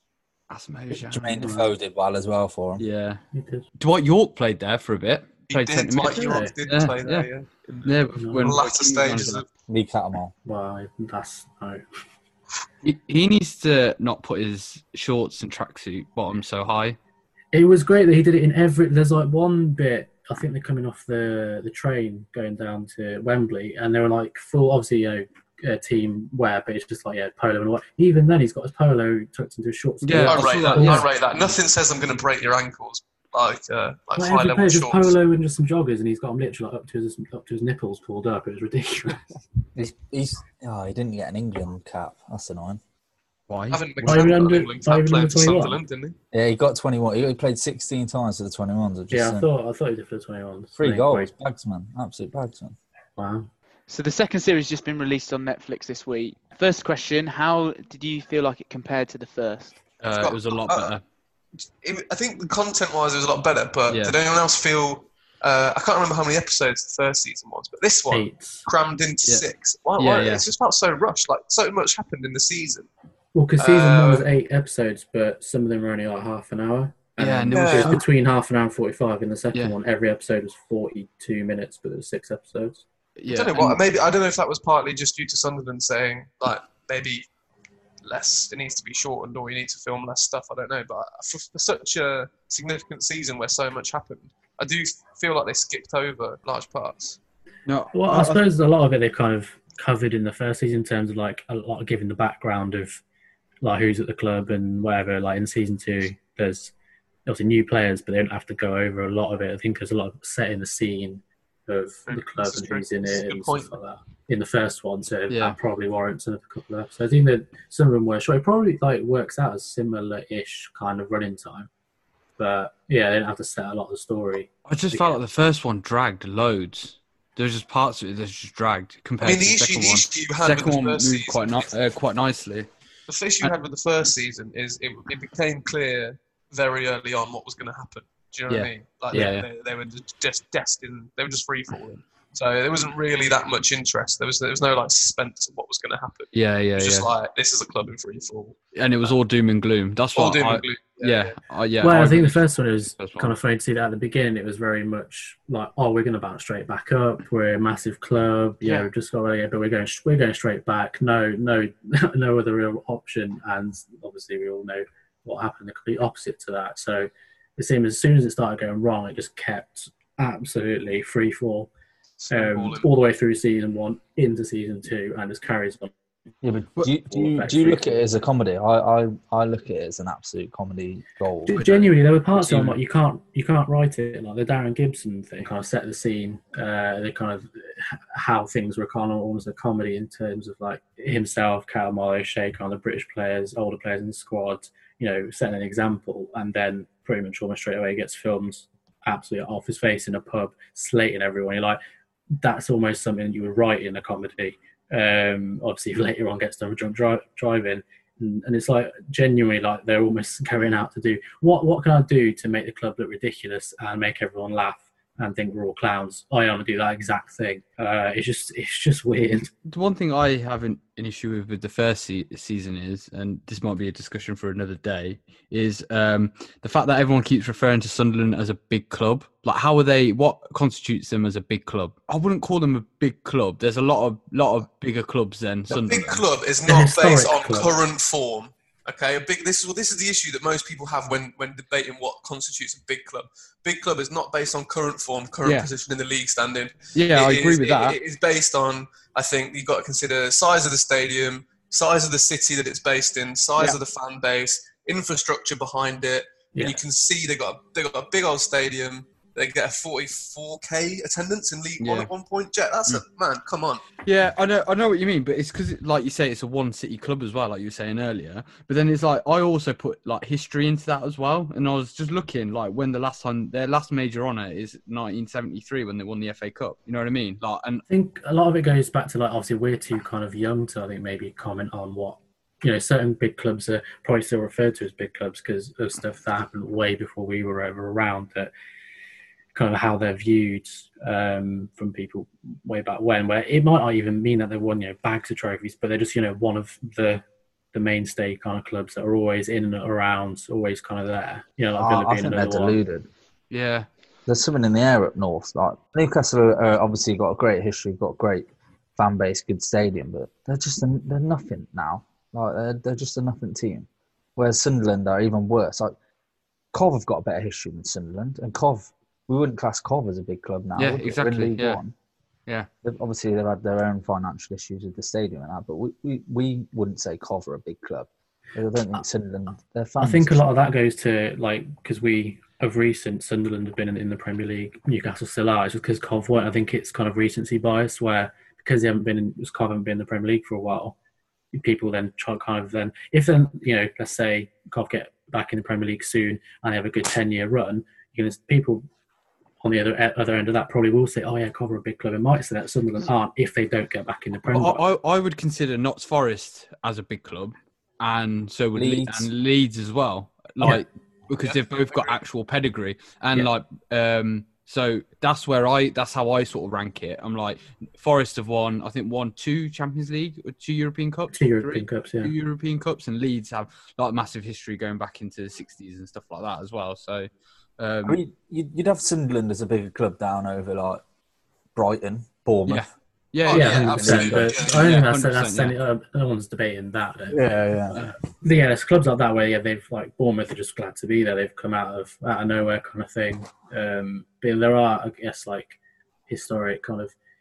Asmoja. Jermaine Defoe did well as well for him. Yeah, He did. Dwight York played there for a bit. He Played did. centre Mike mid. York did Yeah, play there, yeah. Yeah, No. The when latter stages of Lee Catamore. Wow, that's no. he, he needs to not put his shorts and tracksuit bottom so high. It was great that he did it in every. There's like one bit. I think they're coming off the the train going down to Wembley, and they were like full, obviously, you know, uh, team wear, but it's just like yeah, polo and what. Even then, he's got his polo tucked into his shorts. Yeah, I I saw rate that, that. yeah. I rate that. Nothing says I'm going to break your ankles like uh, like Like high every level player's just shorts. polo and just some joggers, and he's got them literally like, up to his up to his nipples pulled up. It was ridiculous. He's, he's oh he didn't get an England cap. That's annoying. Why? Haven't Not even under- McCann not even playing under for 21. Sunderland, didn't he? Yeah, he got 21. He played 16 times for the 21s. Which yeah, is, I uh, thought I thought he did for the twenty ones. three goals. Bagsman, absolute bagsman. Wow. So the second series just been released on Netflix this week. First question: How did you feel like it compared to the first? Uh, it was a lot Uh, better. It- I think content wise it was a lot better, but Yeah. did anyone else feel? Uh, I can't remember how many episodes the first season was, but this one Eight. crammed into Yeah. six. Why, Yeah, why, yeah. It just felt so rushed. Like so much happened in the season. Well, because season Uh, one was eight episodes, but some of them were only like half an hour. Yeah, Um, and there was it was some- between half an hour and forty-five. In the second Yeah. one, every episode was forty-two minutes, but there were six episodes. Yeah, I don't know what. Maybe I don't know if that was partly just due to Sunderland saying like maybe less. It needs to be shortened, or you need to film less stuff. I don't know, but for, for such a significant season where so much happened, I do feel like they skipped over large parts. No, Well, I- I I- suppose a lot of it they kind of covered in the first season in terms of like a lot of giving the background of like who's at the club and whatever. Like in season two, there's obviously new players, but they don't have to go over a lot of it. I think there's a lot of setting the scene of the Mm, club this is and true. who's in This is a it good and point. stuff like that. In the first one, so Yeah. that probably warrants another couple of episodes. I think that some of them were short. It probably like works out as similar-ish kind of running time, but yeah, they do not have to set a lot of the story. I just felt like the first one dragged loads. There's just parts of it that's just dragged I compared mean, the to the issue second the one. issue you had Second with the one moved first season quite is- ni- uh, quite nicely. The issue you had with the first season is it, it became clear very early on what was going to happen. Do you know what I mean? Like Yeah, they, yeah. They, they were just- just destined. They were just free falling. So there wasn't really that much interest. There was there was no like suspense of what was going to happen. Yeah, yeah, It was yeah. just like this is a club in free fall. and it was all doom and gloom. That's All what doom I, and gloom. yeah, I, yeah. well, I I, think the really- first one was First one. kind of funny to see that at the beginning. It was very much like, oh, we're going to bounce straight back up. We're a massive club. You Yeah. know, just got relegated, but we're going, we're going straight back. No, no, no other real option. And obviously, we all know what happened. The complete opposite to that. So it seemed as soon as it started going wrong, it just kept absolutely free fall um, Snowballing. all the way through season one into season two, and just carries on. Yeah, but do you, do you, do you look at it as a comedy? I, I, I look at it as an absolute comedy gold. G- Genuinely, there were parts of it I'm like you can't you can't write it like the Darren Gibson thing kind of set the scene, uh, the kind of h- how things were kind of almost a comedy in terms of like himself, Cal Marlowe, Shea, kind of the British players, older players in the squad, you know, setting an example, and then pretty much almost straight away he gets filmed absolutely off his face in a pub, slating everyone. You're like, that's almost something you would write in a comedy. Um, obviously, later on gets done with drunk dri- driving, and and it's like genuinely like they're almost going out to do what what can I do to make the club look ridiculous and make everyone laugh and think we're all clowns. I want to do that exact thing. Uh, it's just it's just weird. the one thing I haven't an issue with with the first se- season is, and this might be a discussion for another day, is um, the fact that everyone keeps referring to Sunderland as a big club. Like, how are they? What constitutes them as a big club? I wouldn't call them a big club. There's a lot of lot of bigger clubs than The Sunderland. big club is The not historic based on club. current form. Okay, a big. This is well, this is the issue that most people have when when debating what constitutes a big club. Big club is not based on current form, current Yeah. position in the league standing. Yeah, I It agree is- with it- that. It is based on. I think you've got to consider size of the stadium, size of the city that it's based in, size Yeah. of the fan base, infrastructure behind it, Yeah. and you can see they got a, they got a big old stadium. They get a 44k attendance in League One Yeah. Mm. at one point. Jack, that's a man. Come on. Yeah, I know, I know what you mean, but it's because, like you say, it's a one city club as well, like you were saying earlier. But then it's like I also put like history into that as well, and I was just looking like when the last time their last major honour is 1973 when they won the FA Cup. You know what I mean? Like, and I think a lot of it goes back to like obviously we're too kind of young to I think maybe comment on what you know certain big clubs are probably still referred to as big clubs because of stuff that happened way before we were ever around that kind of how they're viewed um, from people way back when where it might not even mean that they won you know bags of trophies but they're just you know one of the the mainstay kind of clubs that are always in and around always kind of there you know like Villa I, I being think they're another one. deluded. yeah, There's something in the air up north. Like Newcastle are, are obviously got a great history, got a great fan base, good stadium, but they're just a, they're nothing now. Like they're, they're just a nothing team. Whereas Sunderland are even worse. Like Cov have got a better history than Sunderland, and Cov we wouldn't class Cov as a big club now. Yeah, would we? We're in exactly, League yeah. One. Yeah. They've, obviously, they've had their own financial issues with the stadium and that, but we, we, we wouldn't say Cov are a big club. I don't think Sunderland. Their fans. I Mm. think a lot of that goes to like because we of recent Sunderland have been in, in the Premier League, Newcastle still are. It's just because Cov weren't. I think it's kind of recency bias where because they haven't been in, because Cov haven't been in the Premier League for a while, people then try kind of then if then you know let's say Cov get back in the Premier League soon and they have a good ten year run, you know people on the other other end of that probably will say, oh yeah, Cov are a big club. It might say that Sunderland aren't if they don't get back in the I, Premier. League. I, I would consider Notts Forest as a big club, and so would Leeds, Leeds. and Leeds as well, like because Yeah, they've both got agree. actual pedigree, and Yeah. like um, so that's where I that's how I sort of rank it. I'm like Forest have won, I think won two Champions League, or two European Cups, Two three? European Cups, yeah. two European Cups, and Leeds have like massive history going back into the 60s and stuff like that as well. So, um, I mean, you'd, you'd have Sunderland as a bigger club down over like Brighton, Bournemouth. yeah, Oh, yeah, Yeah, yeah, hundred absolutely. percent. But Yeah, I yeah, don't think that's, 100%, that's any, uh, no one's debating that. I don't think. Yeah, yeah. But yeah, there's clubs like that where yeah, they've like Bournemouth are just glad to be there. They've come out of out of nowhere kind of thing. Um, but there are, I guess, like historic kind of